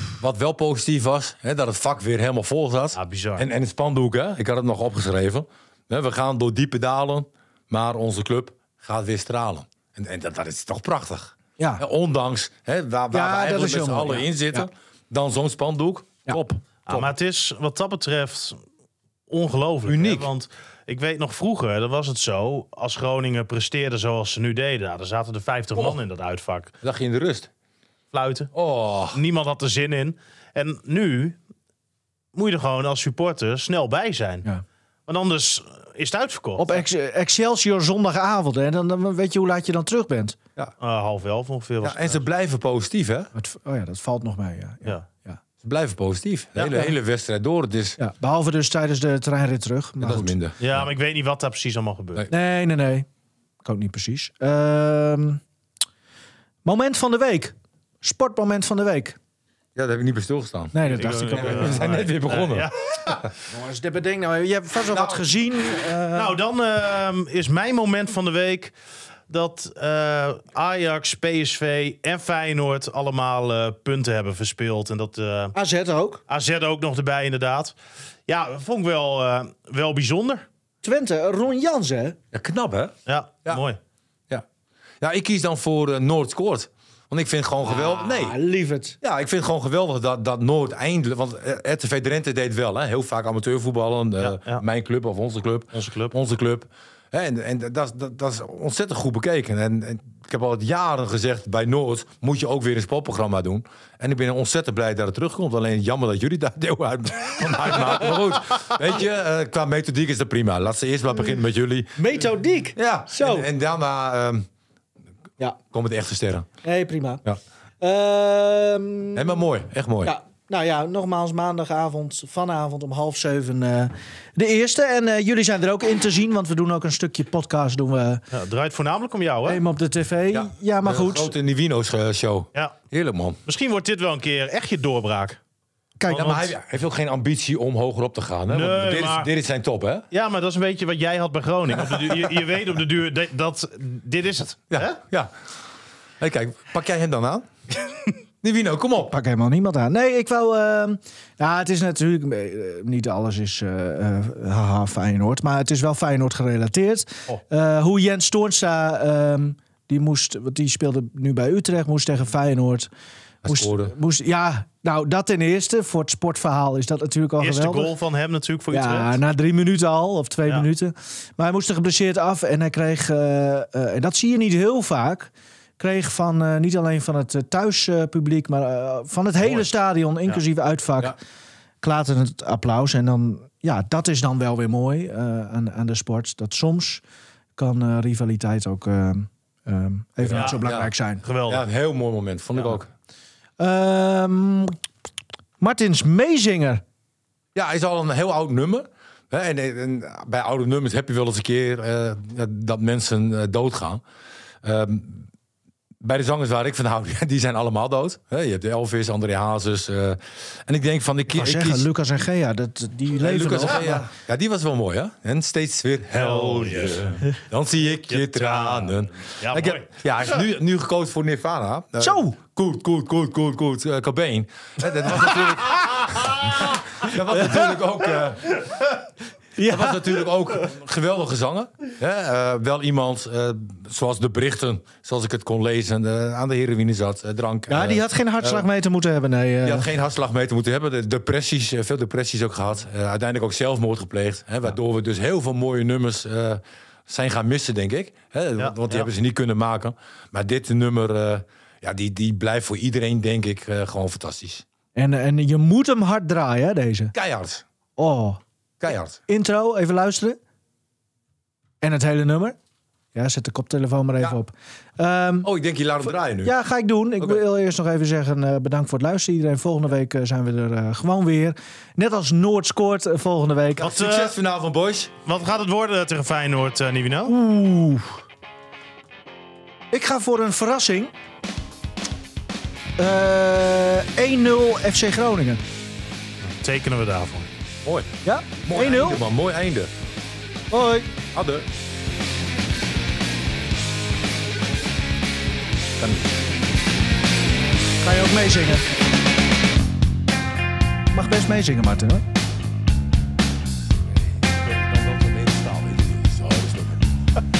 wat wel positief was, hè, dat het vak weer helemaal vol zat. Ja, bizar. En, en het spandoek, hè? ik had het nog opgeschreven. Hè, We gaan door diepe dalen, maar onze club gaat weer stralen. En, en dat, dat is toch prachtig. Ja. Hè, ondanks hè, waar, waar Ja, we eigenlijk met z'n allen in zitten, Ja. dan zo'n spandoek. Ja. Top. Ah, maar het is wat dat betreft ongelooflijk. Uniek. hè? Want ik weet nog vroeger, dan was het zo. Als Groningen presteerde zoals ze nu deden. Nou, dan zaten er 50 Oh. man in dat uitvak. Lag je in de rust. Fluiten. Oh, Niemand had er zin in. En nu moet je er gewoon als supporter snel bij zijn. Ja. Want anders is het uitverkocht. Op Ex- Excelsior zondagavond. Hè? Dan, dan weet je hoe laat je dan terug bent. Eh, half elf ongeveer. Was ja, en ze blijven positief, hè? Het- oh ja, dat valt nog mee. Ja. Ja. ja. Ze blijven positief. De Ja. hele, hele wedstrijd door. Het is, Ja, behalve dus tijdens de treinrit terug. Maar dat is minder. ja, maar ik weet niet wat daar precies allemaal gebeurt. Nee. Nee, nee, nee. Ik ook niet precies. Ehm, moment van de week. Sportmoment van de week. Ja, daar heb ik niet bij stilgestaan. Nee, dat dacht ik ook. eh, We zijn net weer begonnen. Ja. Jongens, dit bedenk nou. Je hebt vast wel wat gezien. eh, Nou, dan ehm, is mijn moment van de week dat eh, Ajax, PSV en Feyenoord allemaal eh, punten hebben verspeeld. En dat eh, AZ ook. AZ ook nog erbij, inderdaad. Ja, vond ik wel, eh, wel bijzonder. Twente, Ron Jans, hè? Ja, knap, hè? Ja, Ja. mooi. Ja. Ja, ik kies dan voor Noord scoort. Want ik vind het gewoon geweldig. Nee. Ah, lief het. Ja, ik vind het gewoon geweldig dat, dat Noord eindelijk... Want RTV Drenthe deed wel, hè. Heel vaak amateurvoetballen. eh, Ja, ja. Mijn club of onze club. Onze club. Onze club. En, en dat, is- dat, dat is ontzettend goed bekeken. En, en ik heb al het jaren gezegd, bij Noord moet je ook weer een sportprogramma doen. En ik ben ontzettend blij dat het terugkomt. Alleen jammer dat jullie daar deel uit van uitmaken. Maar goed, weet je, eh, qua methodiek is dat prima. Laat ze eerst maar beginnen met jullie. Methodiek. Ja, Zo. En, en daarna ehm, Ja, komen de echte sterren. nee, prima. Ja. Ehm, maar mooi, echt mooi. Ja, nou ja, nogmaals maandagavond, vanavond om half zeven eh, de eerste. En eh, jullie zijn er ook in te zien, want we doen ook een stukje podcast. Doen we Ja, het draait voornamelijk om jou, hè? even op de tv. Ja, maar De goed. grote Nivino's eh, show. Ja. Heerlijk man. Misschien wordt dit wel een keer echt je doorbraak. Kijk, Ja, maar hij heeft ook geen ambitie om hoger op te gaan. Hè? Want Nee, dit, maar- is, dit is zijn top, hè? Ja, maar dat is een beetje wat jij had bij Groningen. Op de duur- je, je weet op de duur dat, dat dit is het. Ja. Hè? ja. Hey, kijk, pak jij hem dan aan? Nivino, kom op. pak helemaal niemand aan. Nee, ik wou... ehm ja, het is natuurlijk... eh, niet alles is eh eh, haha, Feyenoord. Maar het is wel Feyenoord gerelateerd. Oh. Eh, hoe Jens Toornstra... ehm, die, moest, want die speelde nu bij Utrecht. Moest tegen Feyenoord. Moest, scoorde. moest, ja, nou dat ten eerste. Voor het sportverhaal is dat natuurlijk al Eerste geweldig. goal van hem natuurlijk voor Ja, Utrecht. na drie minuten al, of twee Ja. minuten. Maar hij moest er geblesseerd af en hij kreeg, en dat zie je niet heel vaak, kreeg van eh, niet alleen van het eh, thuispubliek, maar eh, van het hele Mooi. stadion, inclusief uitvak, Ja. klaten het applaus. En dan, ja, dat is dan wel weer mooi eh, aan, aan de sport. Dat soms kan eh, rivaliteit ook eh, eh, even Ja, niet zo belangrijk ja. zijn. Geweldig. Ja, een heel mooi moment, vond ik ook. Ehm, Martins Meezinger. Ja, hij is al een heel oud nummer. Hè, En, en bij oude nummers heb je wel eens een keer eh, dat mensen doodgaan. Ehm, bij de zangers waar ik van hou, die zijn allemaal dood. Je hebt Elvis, André Hazes. eh, en ik denk van... Ik, Ik kies- Lucas en Gea, dat, die leven Lucas, nog. ja, ja, die was wel mooi, hè? En steeds weer helje. Dan zie ik je tranen. Ja, ik heb, ja, hij is nu, nu gekozen voor Nirvana. Eh, Zo! Goed, goed, goed, goed, goed. eh, Cobain. Hè, dat was natuurlijk... dat was natuurlijk ook... Ja. dat was natuurlijk ook geweldige zanger. Hè? eh, wel iemand, eh, zoals de berichten, zoals ik het kon lezen, eh, aan de heroïne zat, drank. Ja, die had geen hartslagmeter moeten hebben, nee. die had geen hartslagmeter moeten hebben. De depressies, veel depressies ook gehad. Eh, uiteindelijk ook zelfmoord gepleegd. Hè, waardoor we dus heel veel mooie nummers zijn gaan missen, denk ik. Hè, want want die ja. hebben ze niet kunnen maken. Maar dit nummer, ja, die, die blijft voor iedereen, denk ik, gewoon fantastisch. En, en je moet hem hard draaien, hè, deze. Keihard. Oh. Keihard. Intro, even luisteren. En het hele nummer. Ja, zet de koptelefoon maar even Ja. op. Ehm, Oh, ik denk je laat hem draaien nu. ja, ga ik doen. Ik wil eerst nog even zeggen eh, bedankt voor het luisteren. Iedereen, volgende week eh, zijn we er eh, gewoon weer. Net als Noord scoort volgende week. Wat, Succes vanavond, boys. wat gaat het worden tegen Feyenoord, uh, Nivino? Oeh. Ik ga voor een verrassing. Eh 1-0 FC Groningen. Tekenen we daarvoor. Mooi. Ja? Mooi 1-0. einde, man. Mooi einde. Hoi. Hadden. Ga je ook meezingen? Mag best meezingen, Martin hoor.